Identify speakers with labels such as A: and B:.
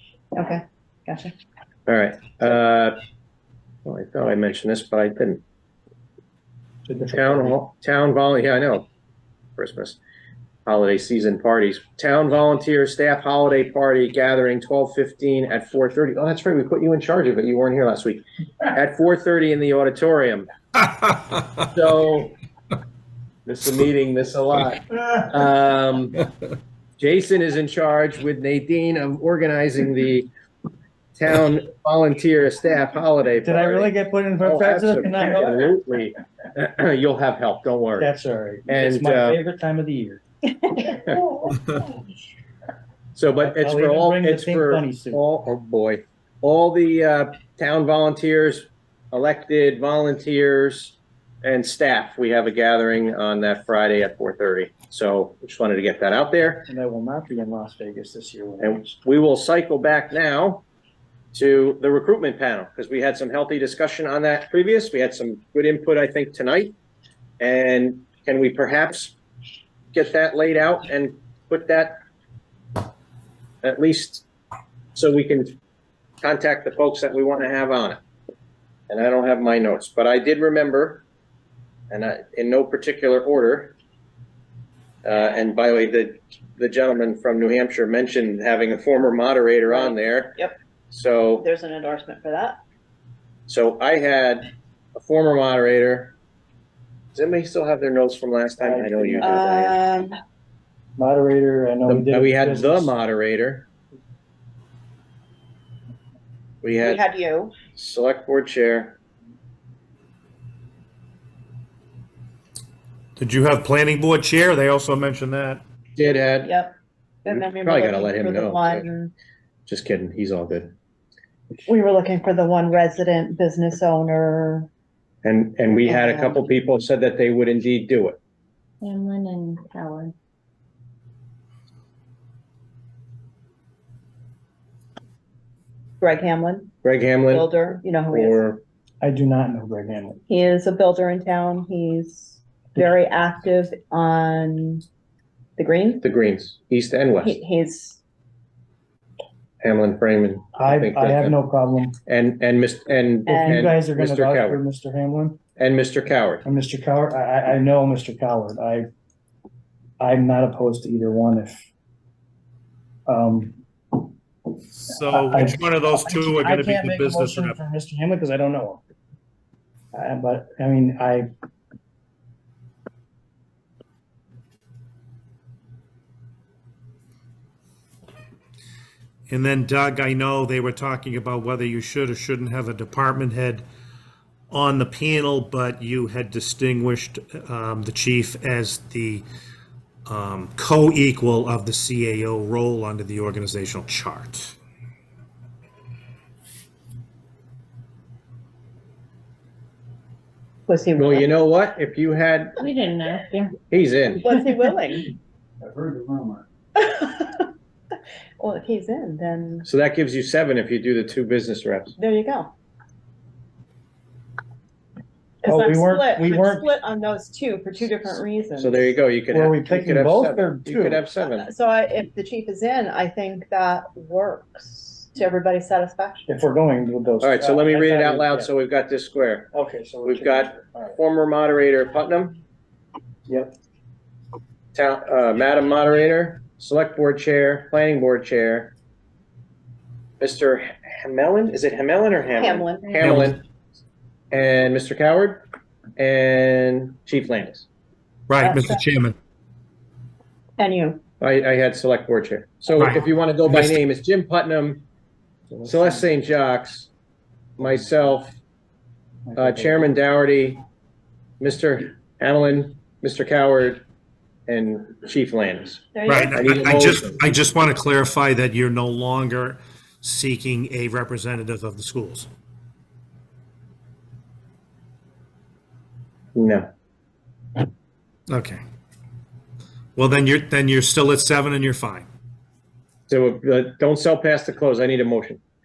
A: Yep. okay, gotcha.
B: All right, uh, well, I thought I mentioned this, but I didn't. Town hall, town vol, yeah, I know, Christmas, holiday season parties, town volunteer staff holiday party gathering twelve fifteen at four thirty. Oh, that's right, we put you in charge of it, you weren't here last week. At four thirty in the auditorium, so miss a meeting, miss a lot. Um, Jason is in charge with Nadine of organizing the town volunteer staff holiday.
C: Did I really get put in for
B: Oh,
C: president? Can I help?
B: Absolutely. You'll have help, don't worry.
C: That's all right.
B: And,
C: It's my
B: uh,
C: favorite time of the year.
B: So, but it's
C: I'll
B: for
C: even
B: all,
C: bring the
B: it's
C: pink
B: for
C: bunny suit.
B: all, oh boy, all the uh, town volunteers, elected volunteers and staff. We have a gathering on that Friday at 4:30. So just wanted to get that out there.
C: And I will not be in Las Vegas this year. when
B: And we will cycle back now to the recruitment panel, because we had some healthy discussion on that previous. We had some good input, I think, tonight. And can we perhaps get that laid out and put that at least so we can contact the folks that we want to have on it? And I don't have my notes, but I did remember, and I, in no particular order, uh, and by the way, the the gentleman from New Hampshire mentioned having a former moderator on there.
A: Yep.
B: So,
A: There's an endorsement for that.
B: so I had a former moderator. Does anybody still have their notes from last time? I know you do, Diane.
A: Um,
C: Moderator, I know we
B: The-
C: did.
B: We had the
C: business.
B: moderator. We
A: we
B: had
A: had you,
B: select board chair.
D: Did you have planning board chair? They also mentioned that.
B: Did had,
A: yep. And
B: We
A: then we were
B: probably gotta
A: looking
B: let him
A: for the
B: know, but-
A: one-
B: just kidding, he's all good.
A: We were looking for the one resident business owner.
B: And, and we had a
A: Yeah.
B: couple people said that they would indeed do it.
E: Hamlin and Howard.
A: Greg Hamlin,
B: Greg Hamlin
A: builder, you know who he is.
B: or,
C: I do not know Greg Hamlin.
A: He is a builder in town. He's very active on the green.
B: the Greens, East and West,
A: He, he's,
B: Hamlin, Freeman.
C: I,
B: think
C: I
B: that-
C: have no problem.
B: And, and Mr., and,
A: And-
C: You
B: and
C: guys are gonna
B: Mr.
C: vouch for
B: Coward,
C: Mr. Hamlin
B: and Mr. Coward.
C: and Mr. Coward. I, I, I know Mr. Coward. I, I'm not opposed to either one if, um.
D: So
C: I-
D: which one of those two are
C: I
D: gonna be
C: can't
D: the
C: make a
D: business
C: motion
D: rep?
C: For Mr. Hamlin, because I don't know him. Uh, but, I mean, I,
D: And then Doug, I know they were talking about whether you should or shouldn't have a department head on the panel, but you had distinguished um, the chief as the um, co-equal of the CAO role under the organizational chart.
A: was he
B: Well, you
A: willing?
B: know what? If you had,
E: We didn't ask him.
B: he's in.
A: Was he willing?
C: I've heard the rumor.
A: Well, if he's in, then
B: So that gives you seven if you do the two business reps.
A: there you go.
C: Oh,
A: Cause I'm
C: we weren't-
A: split,
C: we
A: I'm
C: weren't-
A: split on those two for two different reasons. Uh,
B: So there you go. You could
C: Were
B: have.
C: we
B: you could
C: picking
B: have
C: both
B: seven.
C: or
B: You could
C: two?
B: have seven.
A: So I, if the chief is in, I think that works to everybody's satisfaction.
C: If we're going with those.
B: All right, so let me
C: I
B: read it
C: thought
B: out
C: we-
B: loud
C: yeah.
B: so we've got this square.
C: Okay, so. we
B: We've
C: can-
B: got-
C: all right.
B: Former moderator Putnam,
C: Yep,
B: town, uh, Madam Moderator, Select Board Chair, Planning Board Chair, Mr. Hamelin, is it Hamelin or Hamlin?
A: Hamlin,
B: Hamlin. And Mr. Coward and Chief Landis.
D: Right,
A: That's
D: Mr. Chairman.
A: and you,
B: I, I had Select Board Chair. So
D: Right.
B: if you want to go by
D: Mr.
B: name, it's Jim Putnam, Celeste uh, St. Jacques, myself, uh, Chairman Dougherty, Mr. Allen, Mr. Coward, and Chief Landis.
A: there you
D: Right,
A: go.
B: I need a
D: I- I just,
B: motion.
D: I just want to clarify that you're no longer seeking a representative of the schools.
B: No.
D: Okay. Well, then you're, then you're still at seven and you're fine.
B: So uh, don't sell past the close. I need a motion.